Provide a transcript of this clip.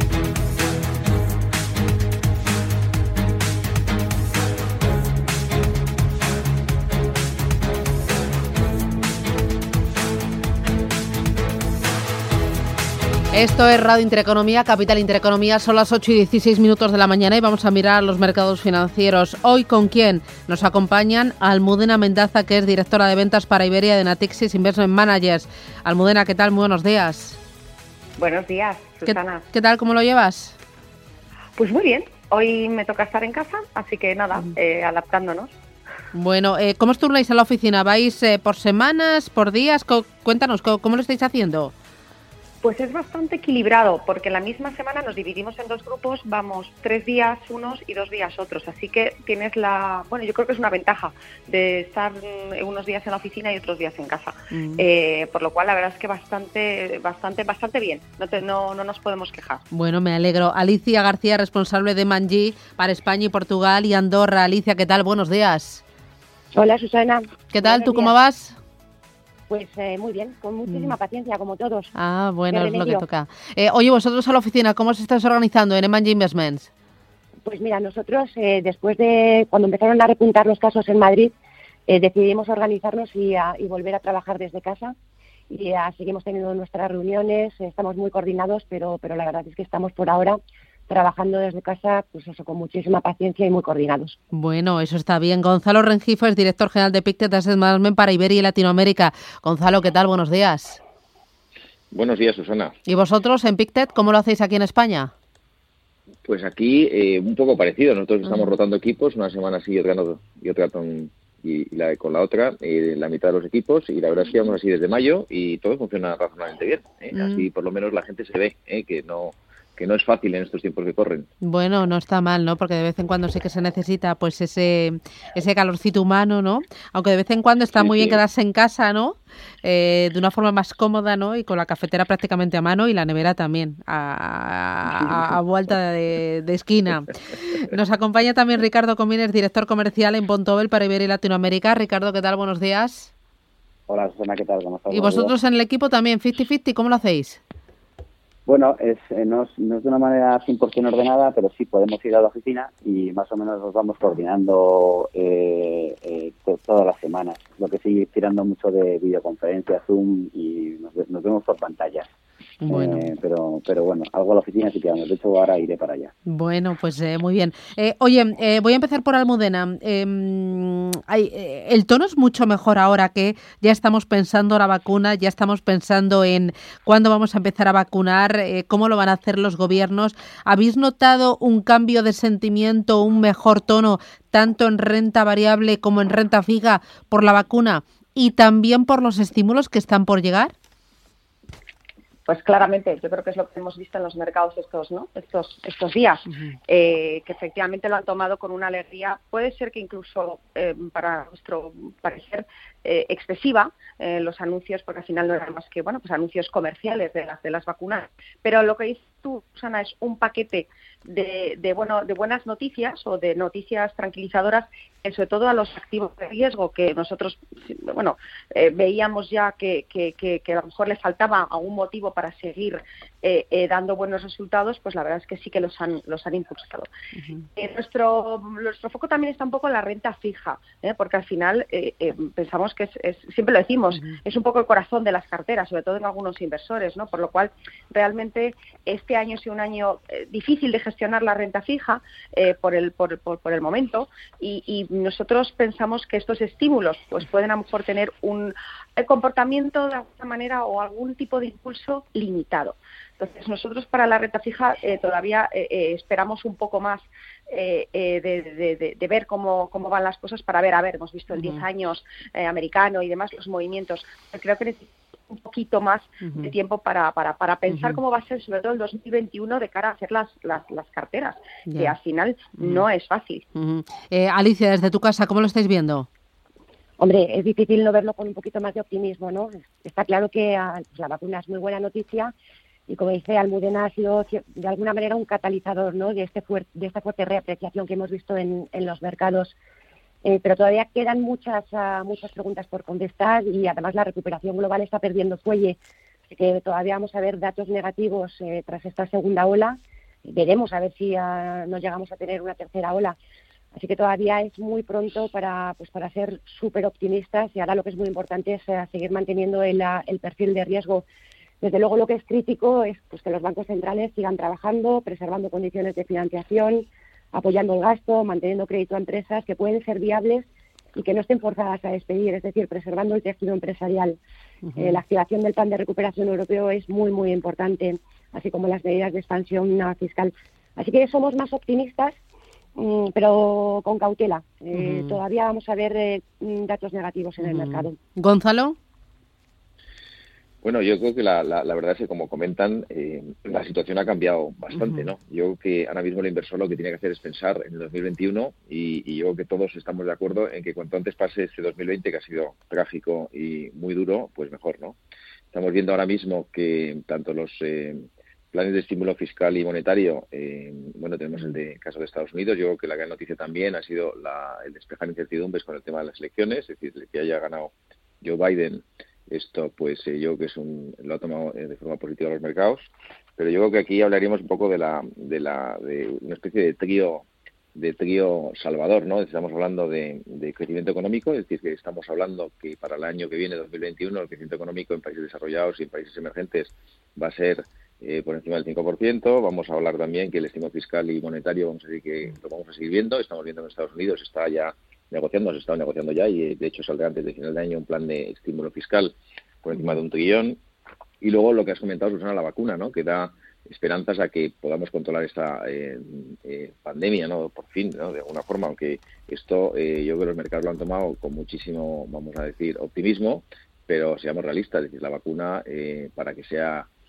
Esto es Radio Intereconomía, Capital Intereconomía. Son las 8 y 16 minutos de la mañana y vamos a mirar los mercados financieros. Hoy, ¿con quién? Nos acompañan Almudena Mendaza, que es directora de ventas para Iberia de Natixis Investment Managers. Almudena, ¿qué tal? Muy buenos días. Buenos días, Susana. ¿Qué, tal? ¿Cómo lo llevas? Pues muy bien. Hoy me toca estar en casa, así que nada, eh, adaptándonos. Bueno, eh, ¿cómo os turnáis a la oficina? ¿Vais eh, por semanas, por días? cuéntanos, ¿cómo lo estáis haciendo? Pues es bastante equilibrado, porque la misma semana nos dividimos en dos grupos, vamos tres días unos y dos días otros. Así que tienes la, bueno, yo creo que es una ventaja de estar mm, unos días en la oficina y otros días en casa. Mm. Eh, por lo cual, la verdad es que bastante, bastante, bastante bien. No, no, no nos podemos quejar. Bueno, me alegro. Alicia García, responsable de Manji para España y Portugal y Andorra. Alicia, ¿qué tal? Buenos días. Hola, Susana. ¿Qué tal? ¿Tú cómo vas? Pues eh, muy bien, con muchísima mm. paciencia, como todos. Ah, bueno, es lo que toca. Eh, oye, vosotros a la oficina, ¿cómo os estáis organizando en Emanji Investments? Pues mira, nosotros eh, después de cuando empezaron a repuntar los casos en Madrid, decidimos organizarnos y, volver a trabajar desde casa. Y seguimos teniendo nuestras reuniones, estamos muy coordinados, pero, pero la verdad es que estamos por ahora trabajando desde casa, pues eso, con muchísima paciencia y muy coordinados. Bueno, eso está bien. Gonzalo Rengifo es director general de Pictet Asset Management para Iberia y Latinoamérica. Gonzalo, ¿qué tal? Buenos días. Buenos días, Susana. ¿Y vosotros en Pictet cómo lo hacéis aquí en España? Pues aquí eh, un poco parecido. Nosotros estamos rotando equipos, una semana sí y otra, y otra con, y, la, con la otra, eh, la mitad de los equipos. Y la verdad es que vamos así desde mayo y todo funciona razonablemente bien. ¿eh? Así por lo menos la gente se ve que no que no es fácil en estos tiempos que corren. Bueno, no está mal, ¿no? Porque de vez en cuando sí que se necesita pues ese ese calorcito humano, ¿no? Aunque de vez en cuando está muy bien quedarse en casa, ¿no? Eh, de una forma más cómoda, ¿no? Y con la cafetera prácticamente a mano y la nevera también, a, vuelta de, esquina. Nos acompaña también Ricardo Comines, director comercial en Pontobel para Iberia y Latinoamérica. Ricardo, ¿qué tal? Buenos días. Hola, Susana, ¿qué tal? ¿Cómo estás? Y vosotros en el equipo también, 50-50, ¿cómo lo hacéis? Bueno, es, eh, no, es, no, es, de una manera 100% ordenada, pero sí podemos ir a la oficina y más o menos nos vamos coordinando eh, eh, todas las semanas. Lo que sigue tirando mucho de videoconferencia, Zoom y nos, vemos por pantallas. Bueno. pero, pero bueno, algo a la oficina sí que vamos. De hecho, ahora iré para allá. Bueno, pues muy bien. oye, voy a empezar por Almudena. Em, el tono es mucho mejor ahora que ya estamos pensando en la vacuna, ya estamos pensando en cuándo vamos a empezar a vacunar eh, cómo lo van a hacer los gobiernos. ¿Habéis notado un cambio de sentimiento, un mejor tono, tanto en renta variable como en renta fija por la vacuna y también por los estímulos que están por llegar? Pues claramente, yo creo que es lo que hemos visto en los mercados estos, ¿no? estos, estos días, eh, que efectivamente lo han tomado con una alegría, puede ser que incluso eh, para nuestro parecer excesiva, eh, los anuncios, porque al final no eran más que bueno, pues anuncios comerciales de las de las vacunas. Pero lo que dices tú, Susana, es un paquete de, de, bueno, de buenas noticias o de noticias tranquilizadoras, sobre todo a los activos de riesgo que nosotros bueno eh, veíamos ya que, que, que, a lo mejor le faltaba algún motivo para seguir eh, eh, dando buenos resultados, pues la verdad es que sí que los han, los han impulsado. nuestro, nuestro foco también está un poco en la renta fija, porque al final pensamos que es, siempre lo decimos, es un poco el corazón de las carteras, sobre todo en algunos inversores, ¿no? por lo cual realmente este año ha sido un año difícil de gestionar la renta fija eh, por, el, por, por, el momento y, nosotros pensamos que estos estímulos pues pueden a lo mejor tener un eh, comportamiento de alguna manera o algún tipo de impulso limitado. Entonces nosotros para la renta fija eh, todavía esperamos un poco más de, de, ver cómo, cómo van las cosas para ver, a ver, hemos visto el 10 años americano y demás, los movimientos. Creo que necesitamos un poquito más de tiempo para, para, para pensar cómo va a ser sobre todo el 2021 de cara a hacer las, las, las carteras, que al final no es fácil. Eh, Alicia, desde tu casa, ¿cómo lo estáis viendo? Hombre, es difícil no verlo con un poquito más de optimismo, ¿no? Está claro que ah, pues la vacuna es muy buena noticia, y como dice Almudena ha sido de alguna manera un catalizador ¿no? de, este de esta fuerte reapreciación que hemos visto en, los mercados. Eh, pero todavía quedan muchas, ah, muchas preguntas por contestar y además la recuperación global está perdiendo fuelle. Así que todavía vamos a ver datos negativos eh, tras esta segunda ola. Veremos a ver si uh, nos llegamos a tener una tercera ola. Así que todavía es muy pronto para, pues, para ser súper optimistas y ahora lo que es muy importante es eh, seguir manteniendo el, el perfil de riesgo desde luego lo que es crítico es pues, que los bancos centrales sigan trabajando, preservando condiciones de financiación, apoyando el gasto, manteniendo crédito a empresas que pueden ser viables y que no estén forzadas a despedir, es decir, preservando el tejido empresarial. Eh, la activación del plan de recuperación europeo es muy, muy importante, así como las medidas de expansión fiscal. Así que somos más optimistas, mm, pero con cautela. Eh, todavía vamos a ver eh, datos negativos en el mercado. Gonzalo. Bueno, yo creo que la, la, verdad es que, como comentan, eh, la situación ha cambiado bastante, ¿no? Yo creo que ahora mismo el inversor lo que tiene que hacer es pensar en el 2021 y, y, yo creo que todos estamos de acuerdo en que cuanto antes pase este 2020, que ha sido trágico y muy duro, pues mejor, ¿no? Estamos viendo ahora mismo que tanto los eh, planes de estímulo fiscal y monetario, eh, bueno, tenemos el de caso de Estados Unidos, yo creo que la gran noticia también ha sido la, el despejar incertidumbres con el tema de las elecciones, es decir, que haya ganado Joe Biden esto, pues eh, yo creo que es un, lo ha tomado eh, de forma positiva los mercados, pero yo creo que aquí hablaríamos un poco de la, de la, de una especie de trío, de trío salvador, ¿no? Estamos hablando de, crecimiento económico, es decir, que estamos hablando que para el año que viene, 2021, el crecimiento económico en países desarrollados y en países emergentes va a ser eh, por encima del 5%. Vamos a hablar también que el estímulo fiscal y monetario, vamos a decir que lo vamos a seguir viendo. Estamos viendo en Estados Unidos está ya negociando, se está negociando ya y de hecho saldrá antes de final de año un plan de estímulo fiscal por encima de un trillón. Y luego lo que has comentado, Susana, la vacuna, ¿no? Que da esperanzas a que podamos controlar esta eh, eh, pandemia, ¿no? Por fin. De alguna forma, aunque esto eh, yo creo que los mercados lo han tomado con muchísimo, vamos a decir, optimismo, pero seamos realistas, es decir, la vacuna para que sea